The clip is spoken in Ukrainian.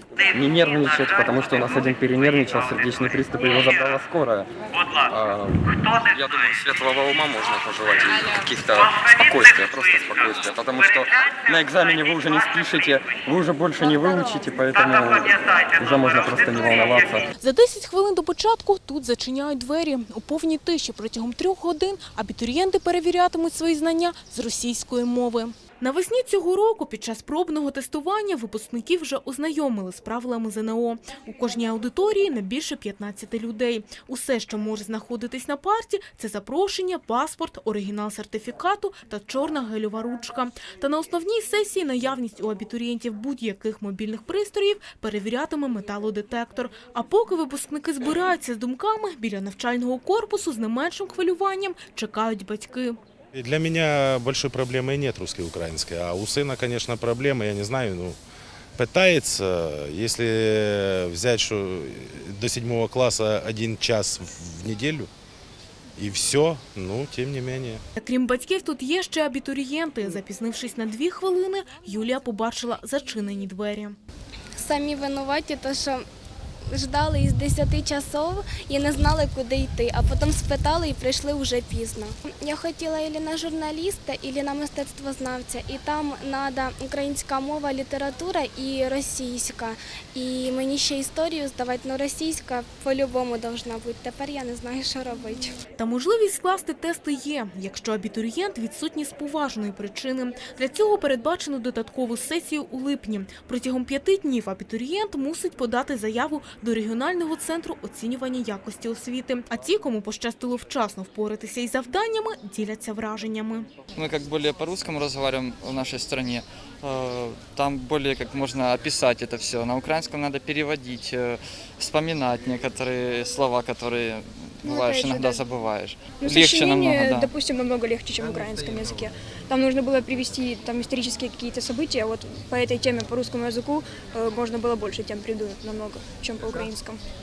не нервничати, тому що у нас один перенервничав, сердечний приступ його забрала скорая. Я думаю, світлого ума можна пожелати каких-то спокойствия, просто спокойствия, тому що на екзамені ви вже не спішите, ви вже більше не вивчите, поэтому вже можна просто не волноватися. За 10 хвилин до початку тут зачиняють двері у повній тиші протягом трьох годин абітурієнти перевірятимуть свої знання з російської мови. Навесні цього року під час пробного тестування випускників вже ознайомили з правилами ЗНО. У кожній аудиторії не більше 15 людей. Усе, що може знаходитись на парті, це запрошення, паспорт, оригінал сертифікату та чорна гельова ручка. Та на основній сесії наявність у абітурієнтів будь-яких мобільних пристроїв перевірятиме металодетектор. А поки випускники збираються з думками, біля навчального корпусу з не меншим хвилюванням чекають батьки. Для меня большой проблемы нет русско-украинской, а у сына, конечно, проблемы, я не знаю, ну, пытается, если взять что до седьмого класса один час в неделю, і все, ну тим не менше. Крім батьків, тут є ще абітурієнти. Запізнившись на дві хвилини, Юлія побачила зачинені двері. Самі винуваті, то що ждали із 10 часов і не знали, куди йти, а потім спитали і прийшли вже пізно. Я хотіла ілі на журналіста, ілі на мистецтвознавця, і там треба українська мова, література і російська. І мені ще історію здавати, ну російська по-любому должна бути. Тепер я не знаю, що робити. Та можливість скласти тести є, якщо абітурієнт відсутній з поважної причини. Для цього передбачено додаткову сесію у липні. Протягом п'яти днів абітурієнт мусить подати заяву до регіонального центру оцінювання якості освіти. А ті, кому пощастило вчасно впоратися із завданнями, діляться враженнями. Ми як більше по-русскому розмовляємо в нашій країні, е, там більше як можна описати це все. На українському треба переводити, е, вспоминати деякі слова, які бываешь, ну, иногда да. забываешь. Ну, легче намного, да. допустим, намного легче, чем в украинском языке. Там нужно было привести там исторические какие-то события, вот по этой теме, по русскому языку, э, можно было больше тем придумать намного, чем по украинскому.